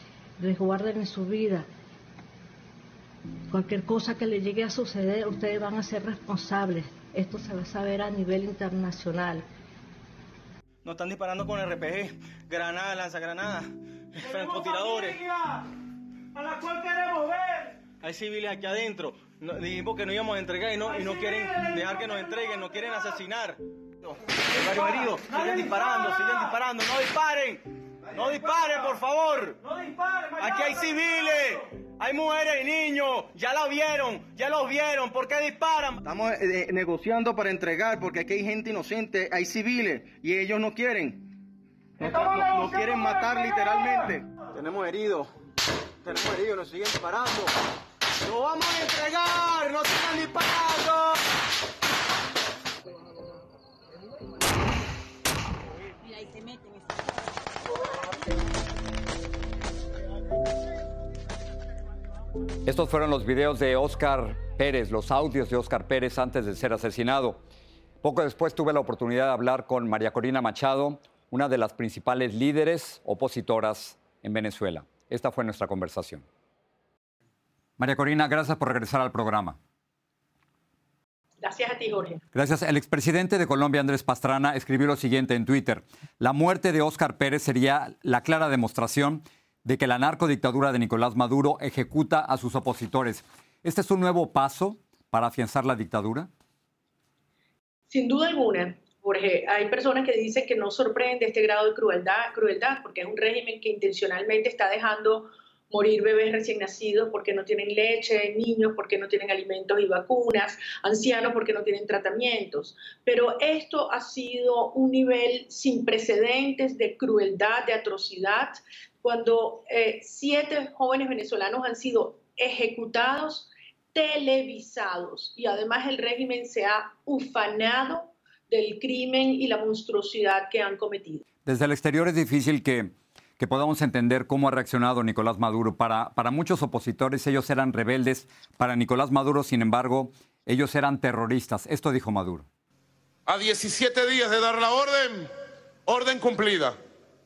Resguarden su vida. Cualquier cosa que le llegue a suceder, ustedes van a ser responsables. Esto se va a saber a nivel internacional. Nos están disparando con RPG, granadas, lanzagranadas, francotiradores. a la cual queremos ver. Hay civiles aquí adentro. No- dijimos que no íbamos a entregar y no, y no quieren dejar que nos entreguen, nos quieren asesinar. No, varios heridos, siguen disparando, siguen disparando, no disparen. No dispare, por favor. No dispare, Aquí hay civiles, hay mujeres y niños. Ya la vieron, ya los vieron. ¿Por qué disparan? Estamos eh, negociando para entregar porque aquí hay gente inocente, hay civiles y ellos no quieren. No, no- no quieren matar literalmente. Tenemos heridos, tenemos heridos, nos siguen disparando. ¡Lo vamos a entregar! ¡No sigan disparando! Estos fueron los videos de Oscar Pérez, los audios de Oscar Pérez antes de ser asesinado. Poco después tuve la oportunidad de hablar con María Corina Machado, una de las principales líderes opositoras en Venezuela. Esta fue nuestra conversación. María Corina, gracias por regresar al programa. Gracias a ti, Jorge. Gracias. El expresidente de Colombia, Andrés Pastrana, escribió lo siguiente en Twitter. La muerte de Óscar Pérez sería la clara demostración de que la narcodictadura de Nicolás Maduro ejecuta a sus opositores. ¿Este es un nuevo paso para afianzar la dictadura? Sin duda alguna, Jorge, hay personas que dicen que no sorprende este grado de crueldad, crueldad, porque es un régimen que intencionalmente está dejando morir bebés recién nacidos porque no tienen leche, niños porque no tienen alimentos y vacunas, ancianos porque no tienen tratamientos. Pero esto ha sido un nivel sin precedentes de crueldad, de atrocidad, cuando eh, siete jóvenes venezolanos han sido ejecutados, televisados, y además el régimen se ha ufanado del crimen y la monstruosidad que han cometido. Desde el exterior es difícil que, que podamos entender cómo ha reaccionado Nicolás Maduro. Para, para muchos opositores ellos eran rebeldes, para Nicolás Maduro, sin embargo, ellos eran terroristas. Esto dijo Maduro. A 17 días de dar la orden, orden cumplida.